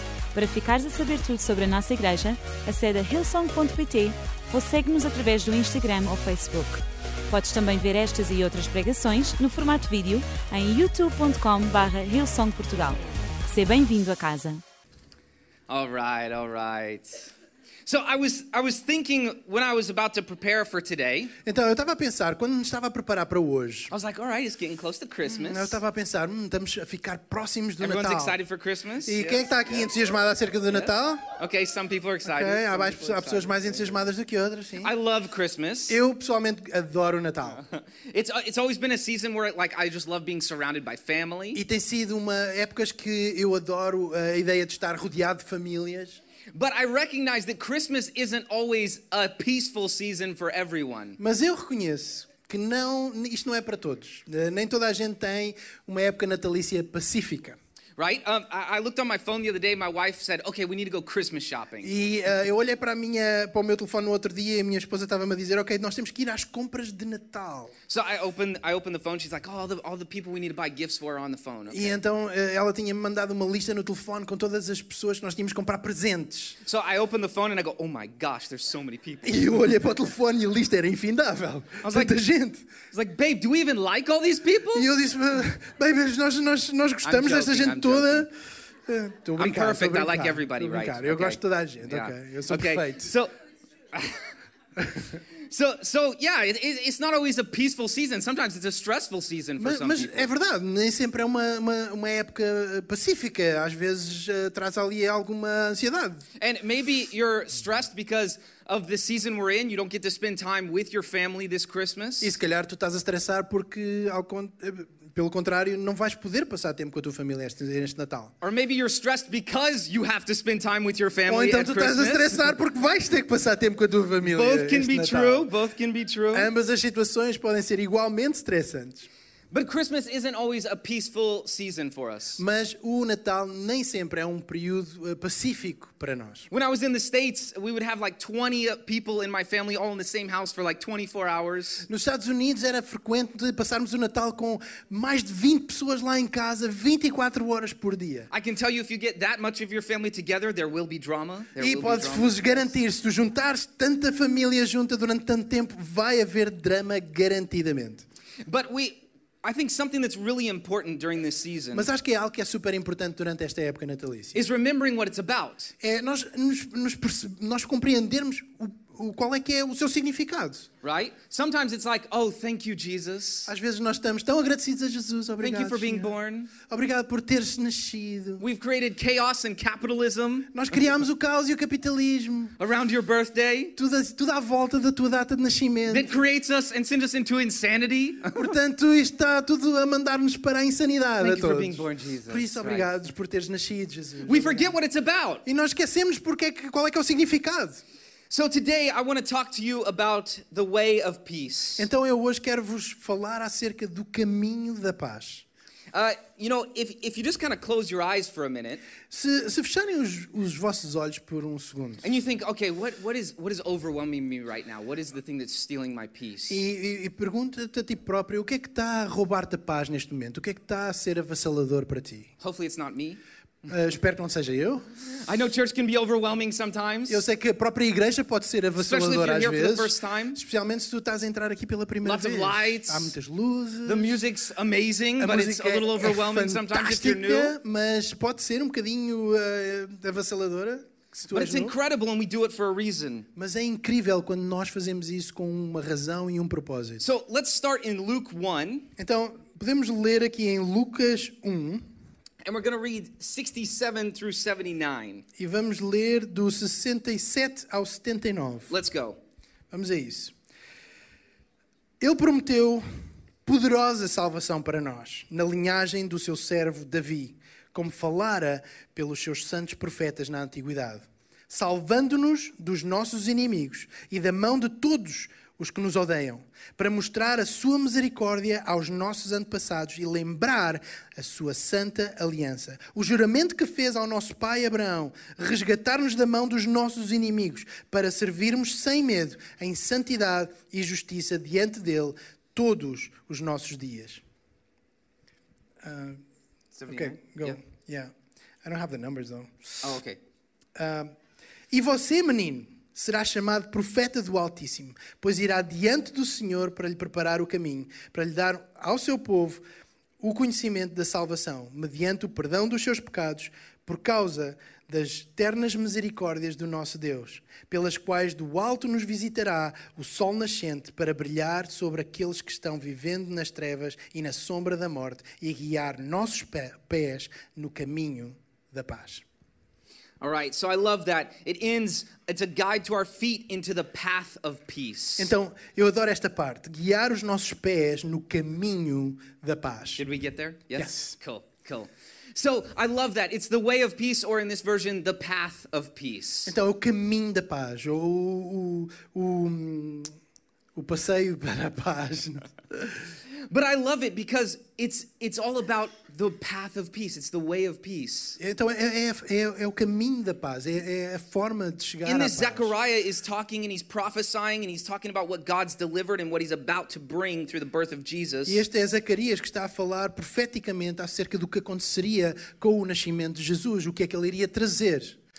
Para ficares a saber tudo sobre a nossa igreja, acede a hillsong.pt ou segue-nos através do Instagram ou Facebook. Podes também ver estas e outras pregações no formato vídeo em youtube.com/barra hillsongportugal. Seja bem-vindo a casa. All right, all right. So I was I was thinking when I was about to prepare for today, Então, eu estava a pensar, quando me estava a preparar para hoje, I was like, all right, it's getting close to Christmas. eu estava a pensar, hum, estamos a ficar próximos do Everyone's Natal. excited for Christmas. E quem é que está aqui entusiasmado acerca do Natal? Okay, some people are excited. Ok, há, some mais, people are há pessoas excited. mais entusiasmadas do que outras, sim. I love Christmas. Eu pessoalmente adoro o Natal. It's it's always been a season where like I just love being surrounded by family. E tem sido uma épocas que eu adoro eh, a ideia de estar rodeado de famílias. But I recognize that Christmas isn't always a peaceful season for everyone. Mas eu reconheço que não, isto não é para todos. Eh, Nem toda a gente tem uma época natalícia pacífica. Right? Um, I, I looked on my phone the other day. My wife said, "Okay, we need to go Christmas shopping." E ah, eu olhei para, a minha, para o meu telefone no outro dia e a minha esposa estava-me a dizer: Ok, nós temos que ir às compras de Natal. So I opened I opened the phone. She's like, "Oh, all the all the people we need to buy gifts for are on the phone." E então ah, ela tinha-me mandado uma lista no telefone com todas as pessoas que nós tínhamos que comprar presentes. So I open the phone and I go, oh my gosh, there's so many people. E eu olhei para o telefone e a lista era infindável. é Tanta gente. It's like, babe, do we even like all these people? E eu disse: Bem, mas nós, nós, nós gostamos I'm desta joking, gente I'm toda. Ah, Estou a I'm brincar, estou a perfect. I like brincar, everybody, estou a right? brincar. Eu Okay. gosto de toda a gente, Yeah. ok? Eu sou Okay, perfeito. So, so, so yeah, it, it, it's not always a peaceful season. Sometimes it's a stressful season for Mas, some mas people. é verdade, nem sempre é uma, uma, uma época eh, pacífica. Às vezes eh, traz ali alguma ansiedade. And maybe you're stressed because of the season we're in. You don't get to spend time with your family this Christmas. E se calhar tu estás a estressar porque, ao con- eh, pelo contrário, não vais poder passar tempo com a tua família este, este Natal. Or maybe you're stressed because you have to spend time with your Ou family então at tu estás a Christmas. estressar porque vais ter que passar tempo com a tua família. Both can este be Natal. true. Both can be true. Ambas as situações podem ser igualmente estressantes. But Christmas isn't always a peaceful season for us. Mas o Natal nem sempre é um período eh, pacífico para nós. When I was in the States, we would have like 20 people in my family all in the same house for like 24 hours. Nos Estados Unidos era frequente passarmos o Natal com mais de 20 pessoas lá em casa 24 horas por dia. I can tell you if you get that much of your family together, there will be drama. There E will be drama. posso-vos garantir, se tu juntares tanta família junta durante tanto tempo, vai haver drama garantidamente. But we, I think something that's really important during this season Mas acho que é algo que é super importante durante esta época natalícia. is remembering what it's about. É nós, nos, nos perce- nós compreendermos o, o- qual é que é o seu significado. Right? Sometimes it's like, oh, thank you, Jesus. Às vezes nós estamos tão agradecidos a Jesus. Thank Obrigado, you for being Senhor. born. Obrigado por teres nascido. We've created chaos and capitalism Nós criámos o caos e o capitalismo. around your birthday Tudo, a- tudo à volta da tua data that de nascimento. creates us and sends us into insanity. Portanto, isto está tudo a mandar-nos para a insanidade Thank a you for being todos. born, Jesus. Por isso, Right. obrigado por teres nascido, Jesus. We forget what it's about. E nós esquecemos porque é que, qual é que é o significado. So today I want to talk to you about the way of peace. Então eu hoje quero-vos falar acerca do caminho da paz. Uh, you know, if, if you just kind of close your eyes for a minute Se, se fecharem os, os vossos olhos por um segundo and you think, okay, what, what, is, what is overwhelming me right now? What is the thing that's stealing my peace? e, e, e pergunta-te a ti próprio o que é que está a roubar-te a paz neste momento? O que é que está a ser avassalador para ti? Hopefully it's not me. Ah, espero que não seja eu. I know church can be overwhelming sometimes. Eu sei que a própria igreja pode ser avassaladora Especially if you're às here for the first vezes. time. Especialmente se tu estás a entrar aqui pela primeira Lots of vez. lights. Há muitas luzes. The music's amazing, A but it's música a little é- overwhelming é sometimes if you're new. fantástica, mas pode ser um bocadinho eh, avassaladora. Se tu But és it's novo. incredible and we do it for a reason. Mas é incrível quando nós fazemos isso com uma razão e um propósito. So let's start in Luke 1, Então, podemos ler aqui em Lucas 1 and we're going to read 67 through 79. e vamos ler do 67 ao 79. Let's go. Vamos a isso. Ele prometeu poderosa salvação para nós, na linhagem do seu servo Davi, como falara pelos seus santos profetas na antiguidade, salvando-nos dos nossos inimigos e da mão de todos os que nos odeiam, para mostrar a sua misericórdia aos nossos antepassados e lembrar a sua santa aliança, o juramento que fez ao nosso pai Abraão, resgatar-nos da mão dos nossos inimigos, para servirmos sem medo, em santidade e justiça diante dele todos os nossos dias. Ah, Okay, 79? go. Yeah. yeah. I don't have the numbers though. Oh, okay. Ah, e você, menino, será chamado profeta do Altíssimo, pois irá diante do Senhor para lhe preparar o caminho, para lhe dar ao seu povo o conhecimento da salvação, mediante o perdão dos seus pecados, por causa das ternas misericórdias do nosso Deus, pelas quais do alto nos visitará o sol nascente para brilhar sobre aqueles que estão vivendo nas trevas e na sombra da morte e guiar nossos pé- pés no caminho da paz. All right, so I love that. It ends, it's a guide to our feet into the path of peace. Então, eu adoro esta parte. Guiar os nossos pés no caminho da paz. Did we get there? Yes? Yes. Cool, cool. So I love that. It's the way of peace, or in this version, the path of peace. Então, é o caminho da paz. Ou o, o, o, o passeio para a paz. But I love it because it's it's all about the path of peace. It's the way of peace. Então, é, é, é, é o caminho da paz. É, é a forma de chegar In à this, paz. Zechariah is talking and he's prophesying and he's talking about what God's delivered and what he's about to bring through the birth of Jesus. E este é Zacarias que está a falar profeticamente acerca do que aconteceria com o nascimento de Jesus, o que é que ele iria trazer.